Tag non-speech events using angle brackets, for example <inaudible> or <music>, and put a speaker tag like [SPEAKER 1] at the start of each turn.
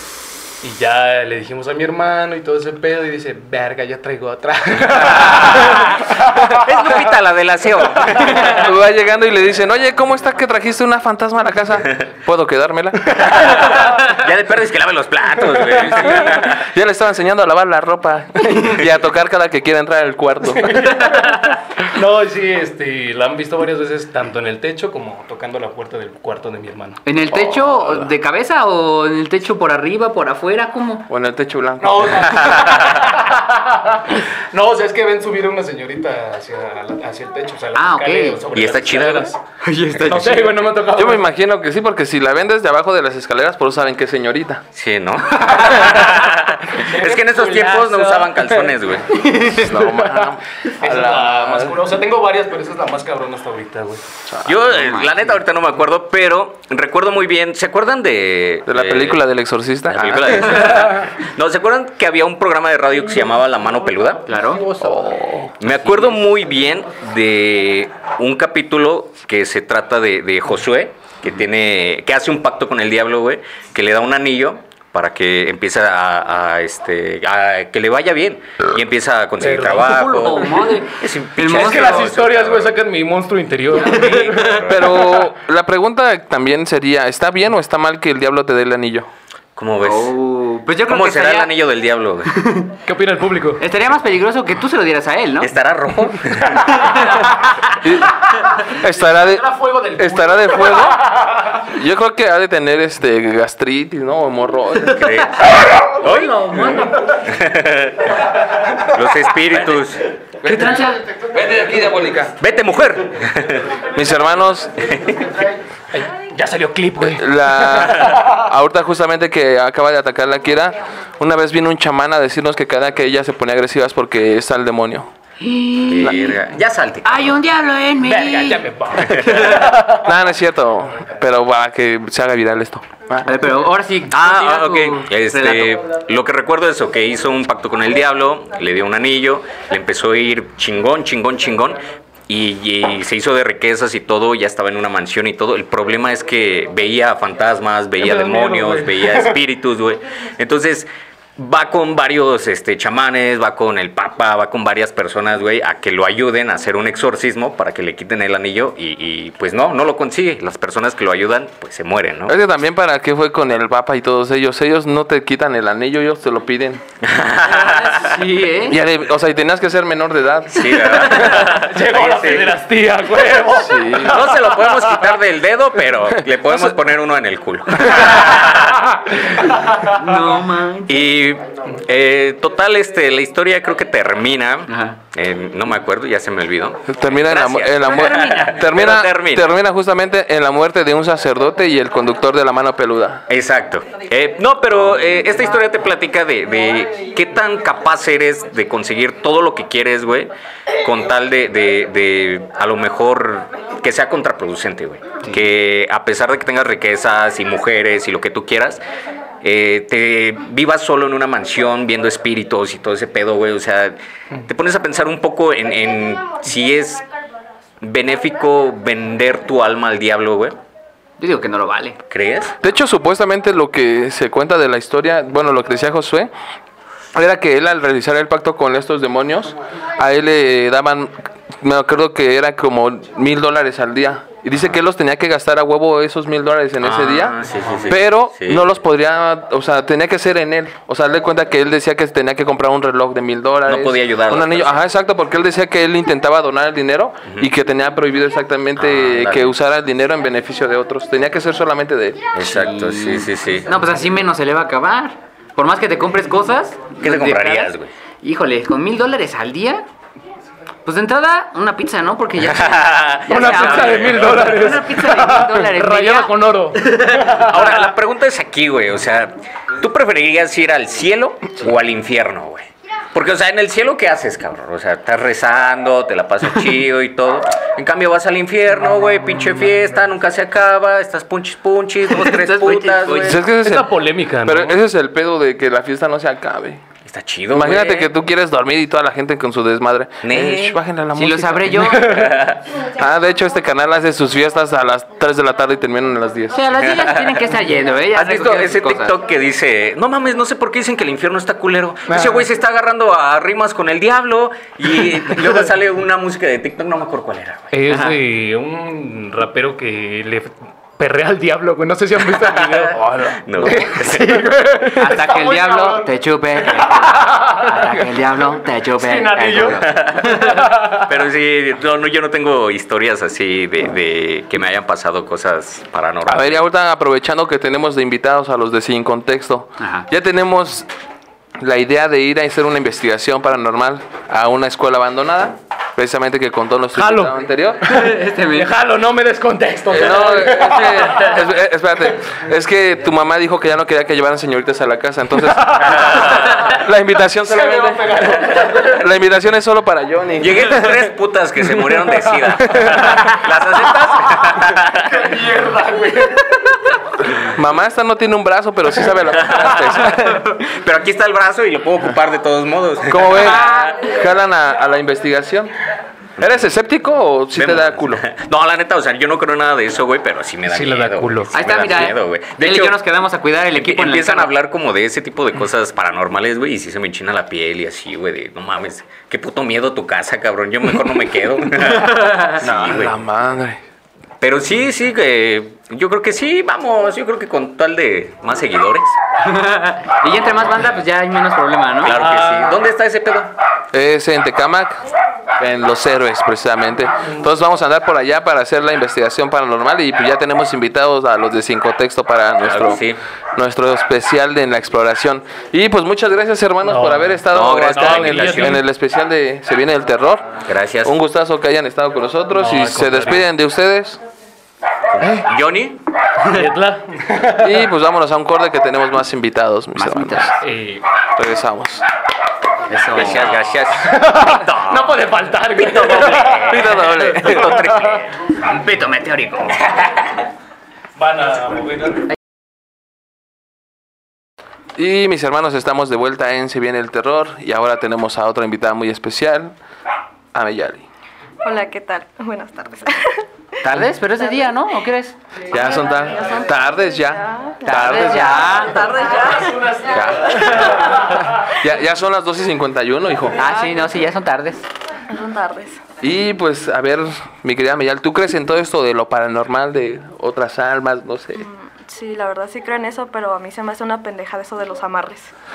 [SPEAKER 1] Y ya le dijimos a mi hermano y todo ese pedo y dice, verga, ya traigo otra. <laughs>
[SPEAKER 2] Es Lupita, la del aseo. <laughs>
[SPEAKER 3] Va llegando y le dicen, oye, ¿cómo está que trajiste una fantasma a la casa? ¿Puedo quedármela? <laughs>
[SPEAKER 2] Ya de perdes que lave los platos, güey.
[SPEAKER 3] Ya le estaba enseñando a lavar la ropa y a tocar cada que quiera entrar al cuarto.
[SPEAKER 1] No, sí, este, la han visto varias veces tanto en el techo como tocando la puerta del cuarto de mi hermano.
[SPEAKER 4] ¿En el techo de cabeza o en el techo por arriba, por afuera? ¿Cómo?
[SPEAKER 3] O en el techo blanco.
[SPEAKER 1] No, <laughs> no, o sea, es que ven subir a una señorita hacia, hacia el techo, o sea,
[SPEAKER 4] Ah, ok.
[SPEAKER 1] sobre
[SPEAKER 2] ¿Y está chida,
[SPEAKER 1] escaleras. <laughs>
[SPEAKER 4] Oye, está
[SPEAKER 1] No sé, güey, no me ha tocado.
[SPEAKER 3] Yo me imagino que sí, porque si la ven desde abajo de las escaleras, por eso saben que es señorita.
[SPEAKER 2] Sí, ¿no? <laughs> es que en esos tiempos no usaban calzones, güey.
[SPEAKER 3] No.
[SPEAKER 1] Esa es la más curiosa. O sea, tengo varias, pero esa es la más cabrona hasta ahorita, güey.
[SPEAKER 2] Yo, eh, la neta, ahorita no me acuerdo, pero recuerdo muy bien. ¿Se acuerdan de.
[SPEAKER 3] De la
[SPEAKER 2] de-
[SPEAKER 3] película del exorcista.
[SPEAKER 2] La película de- No, ¿se acuerdan que había un programa de radio que se llamaba La Mano Peluda?
[SPEAKER 4] Claro.
[SPEAKER 2] Me acuerdo muy bien de un capítulo que se trata de, de Josué, que tiene, que hace un pacto con el diablo, güey, que le da un anillo para que empiece a, a, este a que le vaya bien y empieza a conseguir
[SPEAKER 1] Pero,
[SPEAKER 2] trabajo.
[SPEAKER 4] Oh, madre.
[SPEAKER 2] Es,
[SPEAKER 4] El
[SPEAKER 1] Es que las historias, güey, sacan mi monstruo interior.
[SPEAKER 3] Pero <laughs> la pregunta también sería, ¿está bien o está mal que el diablo te dé el anillo?
[SPEAKER 2] ¿Cómo ves?
[SPEAKER 4] Oh, pues yo creo
[SPEAKER 2] ¿Cómo
[SPEAKER 4] que
[SPEAKER 2] será el anillo del diablo, güey? <laughs>
[SPEAKER 1] ¿Qué opina el público?
[SPEAKER 4] estaría más peligroso que tú se lo dieras a él, ¿no?
[SPEAKER 2] ¿Estará rojo? <laughs>
[SPEAKER 3] ¿Estará de,
[SPEAKER 1] fuego del
[SPEAKER 3] ¿Estará de fuego? <laughs> Yo creo que ha de tener este gastritis, ¿no? O hemorroides.
[SPEAKER 2] ¿Crees? ¡Ay! Los espíritus.
[SPEAKER 4] ¿Qué tranza?
[SPEAKER 3] Vete de aquí, diabólica.
[SPEAKER 2] Vete, mujer. <laughs>
[SPEAKER 3] Mis hermanos,
[SPEAKER 1] Ya salió clip, güey.
[SPEAKER 3] la ahorita justamente que acaba de atacar la Kira, una vez vino un chamán a decirnos que cada que ella se pone agresiva es porque está el demonio.
[SPEAKER 2] Verga. Ya salte.
[SPEAKER 4] Hay un diablo en mí.
[SPEAKER 1] Verga, ya me va. <laughs>
[SPEAKER 3] Nada, no es cierto, pero para que se haga viral esto.
[SPEAKER 4] Ver, pero ahora sí.
[SPEAKER 2] Ah,
[SPEAKER 4] continúa
[SPEAKER 2] ok. Este, lo que recuerdo es que hizo un pacto con el diablo, le dio un anillo, le empezó a ir chingón, chingón, chingón. Y, y se hizo de riquezas y todo, ya estaba en una mansión y todo. El problema es que veía fantasmas, veía
[SPEAKER 1] miedo,
[SPEAKER 2] demonios, veía espíritus, güey. Entonces va con varios este, chamanes, va con el papa, va con varias personas, güey, a que lo ayuden a hacer un exorcismo para que le quiten el anillo y, y, pues no, no lo consigue. Las personas que lo ayudan, pues se mueren, ¿no?
[SPEAKER 3] Es que también para qué fue con el Papa y todos ellos. Ellos no te quitan el anillo, ellos te lo piden. <laughs>
[SPEAKER 4] Sí, ¿eh?
[SPEAKER 3] Ya de- o sea, y tenías que ser menor de edad.
[SPEAKER 2] Sí, ¿verdad? <laughs> <laughs>
[SPEAKER 1] Llegó la
[SPEAKER 2] Sí.
[SPEAKER 1] pederastía, huevo.
[SPEAKER 2] No se lo podemos quitar del dedo, pero le podemos poner uno en el culo.
[SPEAKER 4] No man.
[SPEAKER 2] Y eh, total, este, la historia creo que termina.
[SPEAKER 4] Ajá.
[SPEAKER 2] eh, no me acuerdo, ya se me olvidó.
[SPEAKER 3] Termina en la, en la
[SPEAKER 4] Termina.
[SPEAKER 3] termina,
[SPEAKER 2] Pero termina.
[SPEAKER 3] termina justamente en la muerte de un sacerdote y el conductor de la mano peluda.
[SPEAKER 2] Exacto. Eh, no, pero eh, esta historia te platica de, de qué tan capaz eres de conseguir todo lo que quieres, güey, con tal de, de- de, a lo mejor que sea contraproducente, güey. Que a pesar de que tengas riquezas y mujeres y lo que tú quieras, eh, te vivas solo en una mansión viendo espíritus y todo ese pedo, güey. O sea, te pones a pensar un poco en, en si es benéfico vender tu alma al diablo, güey.
[SPEAKER 4] Yo digo que no lo vale.
[SPEAKER 2] ¿Crees?
[SPEAKER 3] De hecho, supuestamente lo que se cuenta de la historia, bueno, lo que decía Josué, era que él al realizar el pacto con estos demonios, a él le daban, me acuerdo que era como mil dólares al día. Y dice que él los tenía que gastar a huevo esos mil dólares en ese
[SPEAKER 2] Ah,
[SPEAKER 3] día,
[SPEAKER 2] sí, sí, sí.
[SPEAKER 3] pero
[SPEAKER 2] Sí.
[SPEAKER 3] no los podría, o sea, tenía que ser en él. O sea, le cuenta que él decía que tenía que comprar un reloj de mil dólares.
[SPEAKER 2] No podía ayudar
[SPEAKER 3] Un anillo,
[SPEAKER 2] personas.
[SPEAKER 3] ajá, exacto, porque él decía que él intentaba donar el dinero y que tenía prohibido exactamente
[SPEAKER 2] Ah,
[SPEAKER 3] que usara el dinero en beneficio de otros. Tenía que ser solamente de él.
[SPEAKER 2] Exacto, sí, sí, sí.
[SPEAKER 4] No, pues así menos se le va a acabar. Por más que te compres cosas.
[SPEAKER 2] ¿Qué te
[SPEAKER 4] pues,
[SPEAKER 2] comprarías, güey?
[SPEAKER 4] Híjole, con mil dólares al día. Pues de entrada, una pizza, ¿no? Porque ya. <laughs> ya
[SPEAKER 1] Una
[SPEAKER 4] se
[SPEAKER 1] pizza de mil dólares.
[SPEAKER 4] Una pizza de mil dólares.
[SPEAKER 1] Rayada con oro. <laughs>
[SPEAKER 2] Ahora, la pregunta es aquí, güey. O sea, ¿tú preferirías ir al cielo o al infierno, güey? Porque, o sea, en el cielo, ¿qué haces, cabrón? O sea, estás rezando, te la pasas <laughs> chido y todo. En cambio, vas al infierno, güey, pinche fiesta, nunca se acaba, estás punchis punchis, dos, tres putas, güey.
[SPEAKER 3] Es que es el-
[SPEAKER 1] polémica, ¿no?
[SPEAKER 3] Pero ese es el pedo de que la fiesta no se acabe.
[SPEAKER 2] Está chido,
[SPEAKER 3] Imagínate
[SPEAKER 2] güey.
[SPEAKER 3] que tú quieres dormir y toda la gente con su desmadre. Eh, sh, bájenle a la
[SPEAKER 4] Si lo
[SPEAKER 3] música.
[SPEAKER 4] sabré yo. <laughs>
[SPEAKER 3] Ah, de hecho, este canal hace sus fiestas a las 3 de la tarde y terminan a las 10.
[SPEAKER 4] O sea, las niñas tienen que estar yendo, ¿eh? Ya
[SPEAKER 2] ¿Has visto ese
[SPEAKER 4] cosas.
[SPEAKER 2] TikTok que dice, no mames, no sé por qué dicen que el infierno está culero?
[SPEAKER 3] Ah.
[SPEAKER 2] Ese güey se está agarrando a rimas con el diablo y <laughs> luego sale una música de TikTok, no me acuerdo cuál era, güey.
[SPEAKER 1] Es de un rapero que le perrea al diablo, güey. No sé si han visto el video. <laughs>
[SPEAKER 2] No. <laughs>
[SPEAKER 4] Hasta que el diablo te chupe. el. Hasta que el diablo te chupe.
[SPEAKER 1] Sin anillo. <laughs>
[SPEAKER 2] Pero sí, no, no, yo no tengo historias así de, de que me hayan pasado cosas
[SPEAKER 3] A
[SPEAKER 2] paranormales.
[SPEAKER 3] ver, y ahorita aprovechando que tenemos de invitados a los de Sin Contexto,
[SPEAKER 4] Ajá.
[SPEAKER 3] ya tenemos la idea de ir a hacer una investigación paranormal a una escuela abandonada, precisamente que contó nuestro
[SPEAKER 1] Jalo.
[SPEAKER 3] invitado anterior. <laughs>
[SPEAKER 4] Este me-
[SPEAKER 1] Déjalo, no me des contexto.
[SPEAKER 3] Eh, no, es que, es- espérate, es que tu mamá dijo que ya no quería que llevaran señoritas a la casa, entonces <laughs> la invitación solamente, la invitación es solo para Johnny.
[SPEAKER 2] Llegué con tres putas que se murieron de sida. ¿Las aceptas? <laughs> ¡Qué mierda, güey!
[SPEAKER 3] Mamá esta no tiene un brazo, pero sí sabe las partes.
[SPEAKER 2] Pero aquí está el brazo y lo puedo ocupar de todos modos.
[SPEAKER 3] ¿Cómo ven? ¿Jalan a, a la investigación? <laughs> ¿Eres escéptico o si te da culo? <laughs>
[SPEAKER 2] No, la neta, o sea, yo no creo nada de eso, güey, pero sí me da
[SPEAKER 1] Sí le
[SPEAKER 2] miedo.
[SPEAKER 1] da culo.
[SPEAKER 2] güey, sí
[SPEAKER 4] Ahí está,
[SPEAKER 2] da
[SPEAKER 4] mira.
[SPEAKER 2] miedo, güey.
[SPEAKER 4] De él y yo nos quedamos a cuidar el equipo en la
[SPEAKER 2] empiezan a hablar como de ese tipo de cosas paranormales, güey, y sí se me enchina la piel y así, güey, de no mames, qué puto miedo tu casa, cabrón, yo mejor no me quedo. <laughs> sí, güey.
[SPEAKER 3] La madre.
[SPEAKER 2] Pero sí, sí, eh, yo creo que sí, vamos, yo creo que con tal de más seguidores.
[SPEAKER 4] y ya entre más banda, pues ya hay menos problema, ¿no?
[SPEAKER 2] Claro que sí. ¿Dónde está ese pedo?
[SPEAKER 3] Es en Tecamac, en Los Héroes, precisamente. Entonces vamos a andar por allá para hacer la investigación paranormal y pues ya tenemos invitados a los de Cinco Texto para nuestro,
[SPEAKER 2] sí.
[SPEAKER 3] nuestro especial de en la exploración. Y pues muchas gracias hermanos
[SPEAKER 1] No.
[SPEAKER 3] por haber estado
[SPEAKER 2] No, gracias
[SPEAKER 3] acá en, el,
[SPEAKER 2] invitación.
[SPEAKER 3] en el especial de Se viene el terror.
[SPEAKER 2] Gracias.
[SPEAKER 3] Un gustazo que hayan estado con nosotros
[SPEAKER 1] No,
[SPEAKER 3] y se despiden de ustedes.
[SPEAKER 2] Johnny,
[SPEAKER 1] Etla.
[SPEAKER 3] Y pues vámonos a un corte que tenemos más invitados, mis
[SPEAKER 4] Más
[SPEAKER 3] hermanos.
[SPEAKER 4] invitados.
[SPEAKER 1] Eh,
[SPEAKER 3] Regresamos.
[SPEAKER 4] Eso.
[SPEAKER 2] gracias, gracias.
[SPEAKER 1] no puede faltar, güey.
[SPEAKER 3] Pito doble.
[SPEAKER 2] Pito triple.
[SPEAKER 4] Pito meteórico.
[SPEAKER 1] Van a mover.
[SPEAKER 3] Y mis hermanos, estamos de vuelta en Se viene el terror y ahora tenemos a otra invitada muy especial, a Meyali.
[SPEAKER 5] Hola, ¿qué tal? Buenas tardes.
[SPEAKER 4] ¿Tardes? Pero es de día, ¿no? ¿O qué eres?
[SPEAKER 3] Ya son tan tardes ya.
[SPEAKER 4] Tardes ya.
[SPEAKER 5] Tardes ya.
[SPEAKER 3] Ya. <laughs> ya. ya son las 12 y 51, hijo.
[SPEAKER 4] Ah, sí, no, sí, ya son tardes.
[SPEAKER 5] Son tardes.
[SPEAKER 3] Y pues, a ver, mi querida Meyal, ¿tú crees en todo esto de lo paranormal, de otras almas, no sé?
[SPEAKER 5] Sí, la verdad sí creo en eso, pero a mí se me hace una pendejada eso de los amarres.